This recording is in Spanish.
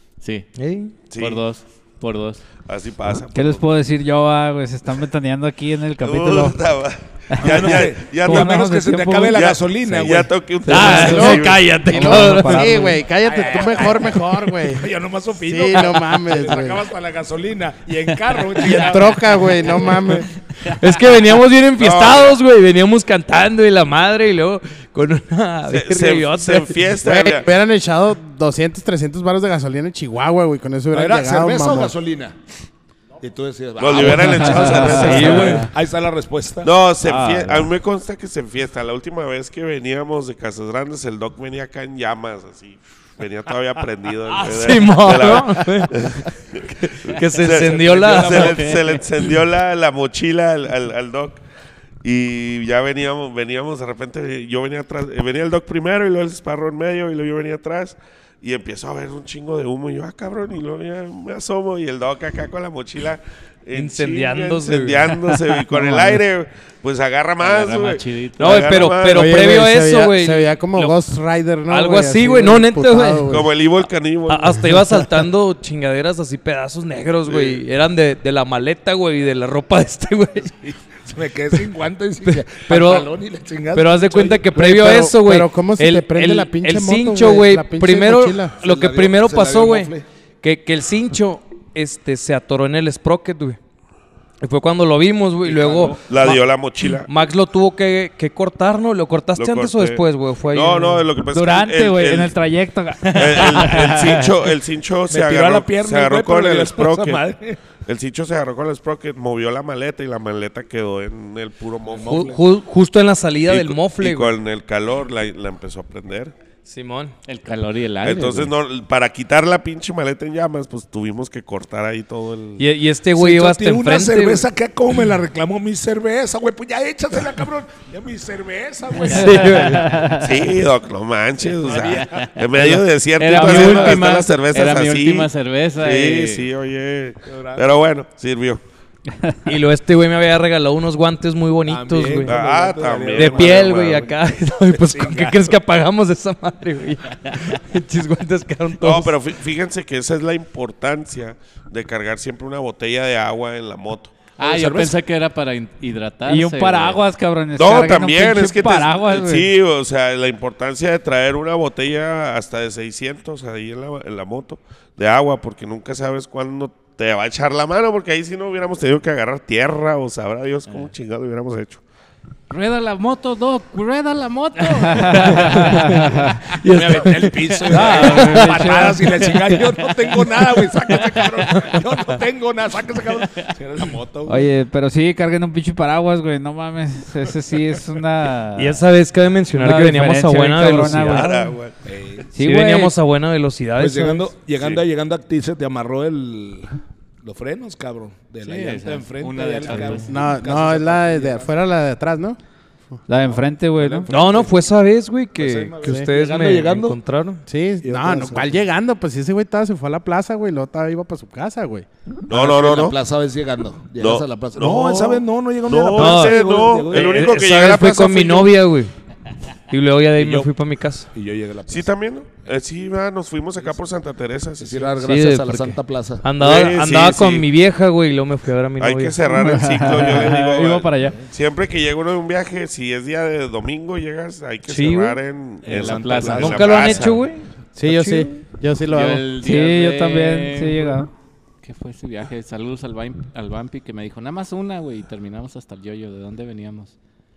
Sí, Ey. Sí, por dos, por dos. así pasa. ¿Qué les puedo decir yo? ah, güey? se están ventaneando aquí en el capítulo. Puta, va. Ya, ya, ya, Como to- A andamos menos de que se te tiempo. acabe la ya- gasolina, sí, güey. ya toqué un Ah, tema. no, Sí, güey. cállate. Sí, güey, cállate, tú mejor, mejor, güey. Yo nomás opino. Sí, no mames, Te güey. sacabas para la gasolina y en carro. Y en troca, güey, no mames. Es que veníamos bien enfiestados, güey. Veníamos cantando y la madre y luego con una... Se, birria y se, otra. se enfiesta. Güey, güey. hubieran echado 200, 300 baros de gasolina en Chihuahua, güey. Con eso hubieran ¿Era llegado, cerveza o mamón. gasolina? Y tú decías, Nos liberan echados a "Ah, Sí, rezar. güey. Ahí está la respuesta. No, se Ah, enfie- a mí me consta que se enfiesta. La última vez que veníamos de Casas Grandes, el Doc venía acá en llamas, así. Venía todavía prendido. el güey de- Simón, de la- ¿no? que se encendió la... Se le, se le encendió la, la mochila al, al- al Doc. Y ya veníamos, veníamos de repente, yo venía atrás, eh, venía el Doc primero y luego el Sparrow en medio y luego yo venía atrás. Y empiezo a ver un chingo de humo y yo, ah, cabrón, y luego ya me asomo y el Doc acá con la mochila. en Incendiándose, chinga, Incendiándose, y con el aire, pues agarra más, Agarra más güey. chidito. No, güey, Agarra pero- más. pero- Oye, previo a se eso, veía- güey, Se veía como lo- Ghost Rider, ¿no? algo así, güey, no, de neta, emputado, güey. Como el Evil Caníbal. A- Hasta iba saltando chingaderas así, pedazos negros, güey. Eran de, de la maleta, güey, y de la ropa de este, güey. Me quedé sin guantes y sin pero- pantalón y la chingada. Pero haz de cuenta que previo a pero- eso, güey. pero ¿cómo se te prende la pinche El moto, cincho, güey? güey. La pinche Primero, mochila. lo Se que la dio- primero se la dio pasó, güey. mofle. Que, que el cincho este, se atoró en el sprocket, güey. Y fue cuando lo vimos, güey. Y luego. La Ma- dio la mochila. Max lo tuvo que, que cortar, ¿no? ¿Lo cortaste Lo antes o corté. después, güey? Fue ahí No, en- no, lo que pasa es que Durante, pues el- güey, el- en el trayecto. El, el- el cincho, el cincho se tiró a agarró, la pierna, se agarró güey, pero con le dio el esa puta sprocket. madre. El cincho se agarró con el sprocket, movió la maleta y la maleta quedó en el puro Ju- mofle. ju- justo en la salida Y del co- mofle, Y güey. con el calor la, la empezó a prender. Simón. El calor y el aire. Entonces, güey. no, para quitar la pinche maleta en llamas, pues tuvimos que cortar ahí todo el. Y, y este güey iba hasta tiene enfrente. una güey. cerveza que como me la reclamó mi cerveza, güey. Pues ya échasela, cabrón. Ya mi cerveza, güey. Sí, Doc, no manches. O sea, en medio de cierto, Era mi última, las cervezas era mi así. última cerveza. Sí, y- sí, oye. Pero bueno, sirvió. Y luego este güey me había regalado unos guantes muy bonitos, También, güey. güey. Ah, Bueno, también. De madre, piel, güey, madre. acá. No, y pues, ¿con qué crees que apagamos esa madre, güey? Pinches guantes quedaron todos. No, pero fí- fíjense que esa es la importancia de cargar siempre una botella de agua en la moto. Ah, yo cerveza. pensé que era para hin- hidratarse. y un güey. paraguas, cabrones. No, carguen un también pinche es que te- paraguas, güey. sí, o sea, la importancia de traer una botella hasta de 600 ahí en la, en la moto de agua, porque nunca sabes cuándo te va a echar la mano, porque ahí si no hubiéramos tenido que agarrar tierra o sabrá Dios Ah. cómo chingado hubiéramos hecho. Rueda la moto, Doc. Rueda la moto. Y me aventé el piso, güey. Ah, Patadas y la chingada. Yo no tengo nada, güey. Sáquese, cabrón. Yo no tengo nada. Sáquese, cabrón. Si era la moto, güey. Oye, pero sí, carguen un pinche paraguas, güey. No mames. Ese sí es una. Y esa vez cabe mencionar Una que veníamos a diferencia buena bien cabrona, velocidad. güey. Para, güey. Sí, güey. veníamos a buena velocidad. Pues esa llegando, vez. llegando, Sí. a, llegando a ti se te amarró el, los frenos, cabrón. De Sí, la llanta esa, de enfrente. una de ahí al esas, cabrón. güey. No, Casi no, se es la te de, de afuera, la de atrás, ¿no? La de enfrente, güey, ¿no? No, no, fue esa vez, güey, que, misma que vez. ustedes Pues Llegando, me llegando. encontraron. Sí, Y no, otra no, vez, ¿cuál llegando? Pues ese güey estaba, se fue a la plaza, güey, luego estaba iba para su casa, güey. No, no, no, En la no. plaza ves llegando. Llegas No. a la plaza. No. No, esa vez no, eh, no llegó ni a la No, plaza. ese llegó- no. llegó- El único que Eh, Esa llega a la vez fue plaza con mi fui yo. novia, güey. Y luego ya de ahí me fui para mi casa. Y yo llegué a la plaza. Sí, también, ¿no? Eh, sí, va, nos fuimos acá por Santa Teresa. sí, Es sí. decir, dar Sí, gracias a la porque- Santa Plaza. Andaba, Sí, sí, andaba con sí. mi vieja, güey, y luego me fui a ver a mi Hay novia. que cerrar el ciclo, yo le digo. Iba güey. para allá. Siempre que llega uno de un viaje, si es día de domingo, llegas, hay que Sí, cerrar güey. en, En la Santa plaza. en la ¿Nunca lo han plaza. hecho, güey? Sí, yo sí, yo sí lo Yo hago. el Sí, día yo de- también. Sí, he llegado. ¿Qué fue ese viaje? Saludos al, Vaim- al Vampi que me dijo, nada más una, güey, y terminamos hasta el yoyo. ¿De dónde veníamos?